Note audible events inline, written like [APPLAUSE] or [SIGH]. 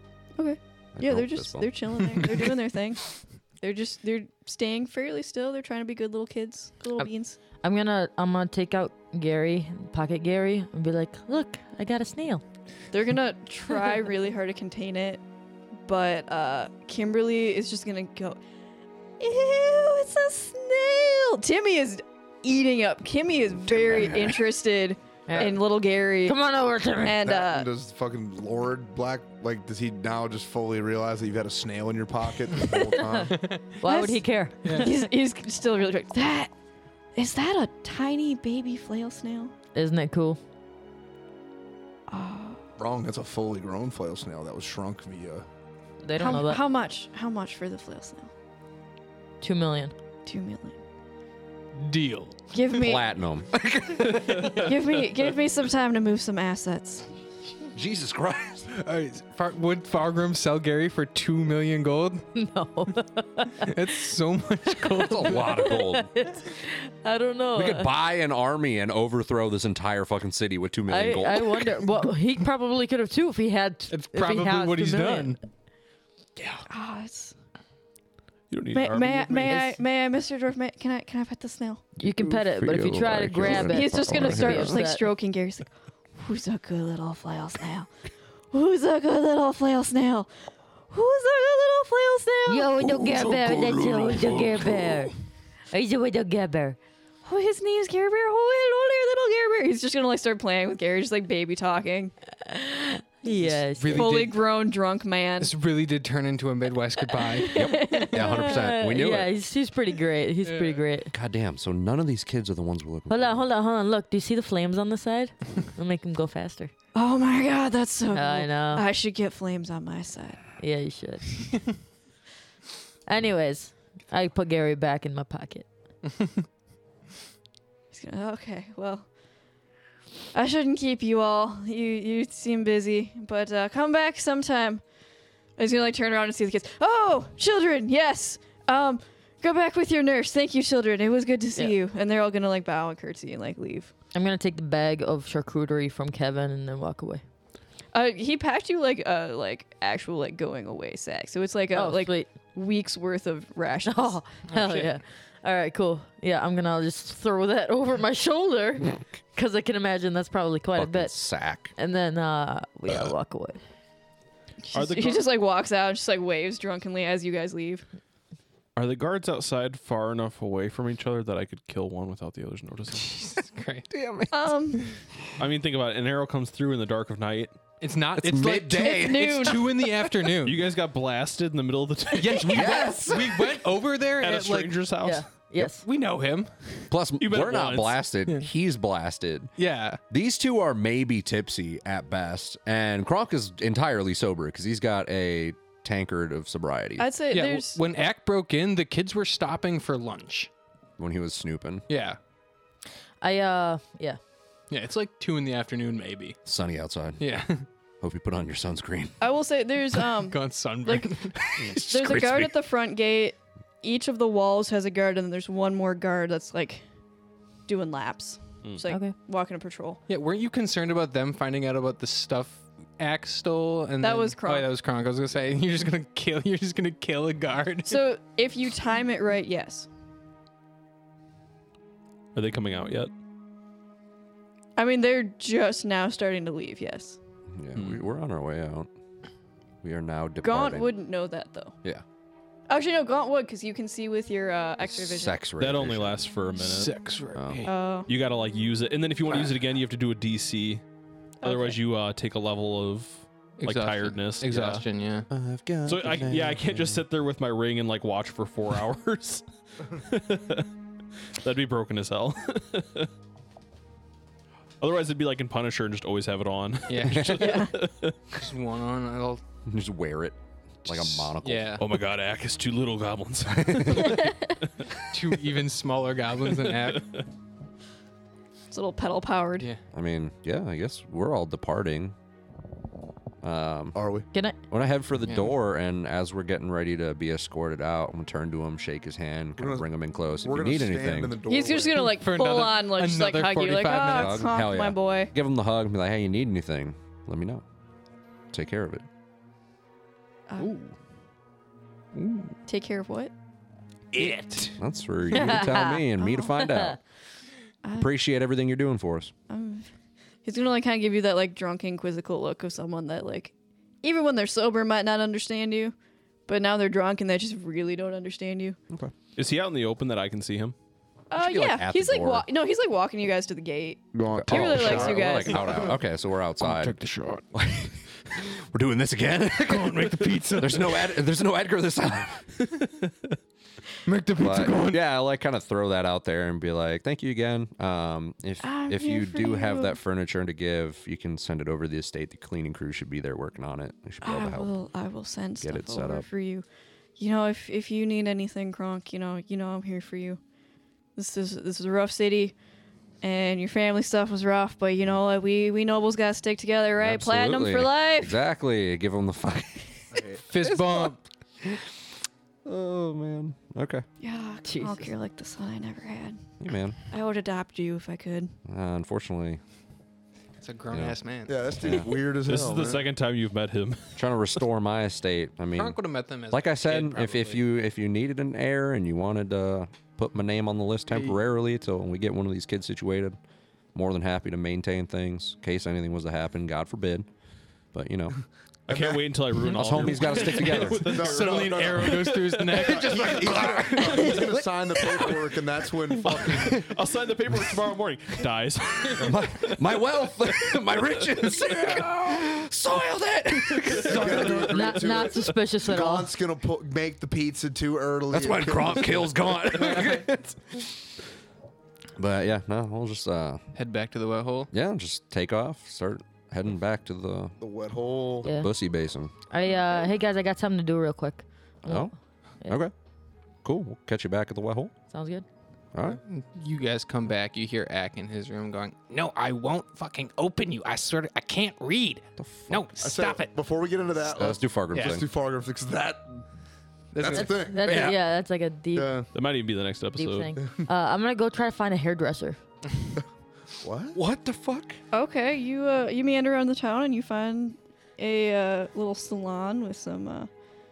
Okay. like, yeah, no they're fist just bump. they're chilling. There. [LAUGHS] They're doing their thing. They're just they're staying fairly still. They're trying to be good little kids, good little Um, beans. I'm gonna I'm gonna take out Gary, pocket Gary, and be like, look, I got a snail. They're gonna try really hard to contain it, but uh, Kimberly is just gonna go. Ew! It's a snail. Timmy is eating up. Kimmy is very interested in little Gary. Come on over to [LAUGHS] me. [LAUGHS] And That- uh, does fucking Lord Black like? Does he now just fully realize that you've had a snail in your pocket this [LAUGHS] whole time? Why would that's- he care? he's, he's still really quick. That is that a tiny baby flail snail? Isn't it cool? Oh, Wrong. That's a fully grown flail snail that was shrunk via. They don't know how, that. how much? How much for the flail snail? Two million. Two million. Deal. Give me, [LAUGHS] platinum. give me, give me some time to move some assets. Jesus Christ. All right. Far- would Fargrim sell Gary for two [LAUGHS] million gold? [LAUGHS] No, That's so much gold. That's a lot of gold. I don't know. We [LAUGHS] could buy an army and overthrow this entire fucking city with two million I, gold. I [LAUGHS] wonder. Well, he probably could have too if he had. That's if he probably had what two he's million. done. Ah, it's. You don't need May, an army may, I, of me. may I, may I, Mr. Dwarf? May, can I, can I pet the snail? You can pet it, but if you Feel try to like grab you're it, He's just you'll gonna be start just like upset. stroking Gary. He's like, "Who's a good little flail snail? Who's a good little flail snail? Who's a good little flail snail?" Oh, Yo, we don't get bear. That's yo, we don't get bear. He's a little get bear. Oh, his name's Gary Bear. Oh, hello there, little Gary Bear. He's just gonna like start playing with Gary, just like baby talking. Yes. Really Fully did, grown drunk man. this really did turn into a [LAUGHS] Midwest goodbye. yeah, hundred percent. We knew yeah, it. he's he's pretty great. He's pretty great. God damn. So none of these kids are the ones we're looking. Hold for. on, hold on, hold on. Look, do you see the flames on the [LAUGHS] side? I'll make him go faster. Oh my god, that's so. cool. I know. I should get flames on my side. Yeah, you [LAUGHS] should. Anyways, I put Gary back in my pocket. He's gonna. Okay, well, I shouldn't keep you all. You you seem busy, but uh, come back sometime. He's gonna like turn around and see the kids. Oh, children, yes. Um, go back with your nurse. Thank you, children. It was good to see Yeah. you. And they're all gonna like bow and curtsy and like leave. I'm gonna take the bag of charcuterie from Kevin and then walk away. Uh, he packed you like a like actual like going away sack, so it's like a oh, [LAUGHS] like sweet. weeks worth of rations. Oh, hell yeah. All right, cool. Yeah, I'm gonna just throw that [LAUGHS] over my shoulder [LAUGHS] because I can imagine that's probably quite a Fucking bit. sack. And then uh, we gotta walk away. Are the he gar- just like walks out, and just like waves drunkenly as you guys leave. Are the guards outside far enough away from each other that I could kill one without the others noticing? [LAUGHS] great. Um, I mean, think about it. An arrow comes through in the dark of night. It's not. It's, like two, midday. It's noon. It's two in [LAUGHS] the afternoon. You guys got blasted in the middle of the day yes, we went. We went over there at and a stranger's house. Yeah. Yes. we know [LAUGHS] him. Plus, You bet we're not once. blasted. He's blasted. Yeah. These two are maybe tipsy at best, and Kronk is entirely sober because he's got a tankard of sobriety I'd [LAUGHS] say Yeah. w- there's When Ack broke in, the kids were stopping for lunch. when he was snooping. Yeah. I uh yeah. Yeah. It's like two in the afternoon, maybe. Sunny outside. Yeah. [LAUGHS] Hope you put on your sunscreen. I will say there's um Gone sunburn. there's a guard at the front gate. Each of the walls has a guard, and then there's one more guard that's like doing laps, just like Okay. walking a patrol. yeah. Weren't you concerned about them finding out about the stuff? Axe stole, and That then- was Oh, yeah, Kronk. that was Kronk. I was gonna say [LAUGHS] you're just gonna kill. You're just gonna kill a [LAUGHS] guard. So if you time it right, yes. Are they coming out yet? I mean, they're just now starting to leave. Yes, Yeah, Hmm. we, we're on our way out. We are now departing. Gaunt wouldn't know that though. Yeah. Actually, no, Gaunt would because you can see with your uh, X-ray vision. Sex ray That only vision. lasts for a minute. Sex ray. Oh. Oh, You gotta like use it, and then if you want to use it again, you have to do a DC. Otherwise, Okay. you uh, take a level of like tiredness, yeah. [LAUGHS] Exhaustion, yeah. I've got So I the yeah, I can't just vision. sit there with my ring and like watch for four [LAUGHS] hours. That'd be broken as hell. [LAUGHS] Otherwise, it'd be like in Punisher and just always have it on. [LAUGHS] Yeah. [LAUGHS] Just one on. I'll, [LAUGHS] Just wear it like a monocle. yeah. Oh my God, Ack is two little goblins. [LAUGHS] Two even smaller goblins than [LAUGHS] that. it's a little pedal powered. Yeah. I mean, yeah, I guess we're all departing. Um, Are we? Can I? when I head for the Yeah. door, and as we're getting ready to be escorted out, I'm gonna turn to him, shake his hand, kind We're of gonna- bring him in close. If We're you gonna need stand anything, in the door. He's just gonna like For full another- on, like just like another hug you, like 45 ah, minutes. honk, Hell yeah. my boy. give him the hug, and be like, "Hey, you need anything? Let me know. Take care of it." Uh, Take care of what? It. That's for you to [LAUGHS] tell me and me to find out. Uh, Appreciate everything you're doing for us. Um, he's gonna like kind of give you that like drunken, quizzical look of someone that like, even when they're sober, might not understand you, but now they're drunk and they just really don't understand you. is he out in the open that I can see him? Uh, should be, like, yeah, at the he's like door. wa- no, he's like walking you guys to the gate. Gaunt. He really Oh, likes shot. you We're, guys. like, out, out. Okay, so we're outside. the shot. We're doing this again. [LAUGHS] Go and make the pizza. There's no ad- there's no Edgar this [LAUGHS] time. Make the pizza But, yeah, I like kind of throw that out there and be like, "Thank you again. Um, if I'm if here you for do have you." that furniture to give, you can send it over to the estate. The cleaning crew should be there working on it. They should be able to I help. will, I will Get send stuff it set over up. for you. You know, if if you need anything, Kronk, you know, you know, I'm here for you. This is this is a rough city, and your family stuff was rough, but you know, like, we we nobles gotta stick together, right? Platinum for Absolutely. life. Exactly. Give them the [LAUGHS] fuck. Fist bump. oh man. Okay. [LAUGHS] Yeah, Kronk, you're like the son I never had. Hey man. I would adopt you if I could. Uh, unfortunately, It's a grown ass man. [LAUGHS] Yeah, that's dude's weird as This hell. is the man. second time you've met [LAUGHS] him. trying to restore my estate. I mean, Frank would have met them as like a I said, kid, if if probably. you if you needed an heir and you wanted to put my name on the list temporarily till we get one of these kids situated, more than happy to maintain things in case anything was to happen. God forbid. But [LAUGHS] you know, I can't wait until I ruin all. us of your- homies got to [LAUGHS] stick together. No, suddenly no, an no, [LAUGHS] no. arrow goes through his neck. Just like- he's gonna- he's gonna sign the paperwork, and that's when fucking I'll sign the paperwork tomorrow [LAUGHS] morning. Dies. my, my wealth, [LAUGHS] my riches, [LAUGHS] soiled it. Not, not suspicious at all. Gaunt's gonna pu- make the pizza too early. That's and when kill Gronk us. kills [LAUGHS] gone. but yeah, no, we'll just uh, Head back to the wet hole. yeah, just take off, start heading back to the the wet hole. Yeah. Bussy Basin. I uh, hey guys, I got something to do real quick. Oh, Yeah. okay, cool. We'll catch you back at the wet hole. Sounds good. All right. You guys come back. You hear Ack in his room going, "No, I won't fucking open you. I swear, to, I can't read. The fuck? No, I said, [LAUGHS] stop it." Before we get into that, Uh, Let's let's, do Fargo Yeah. let's [LAUGHS] do thing. Fargo because that That's that's it. the thing. That's Yeah. yeah, that's like a deep, Yeah. that might even be the next deep episode. [LAUGHS] thing. Uh, I'm gonna go try to find a hairdresser. What? What the fuck? Okay, you uh, you meander around the town and you find a uh, little salon with some uh,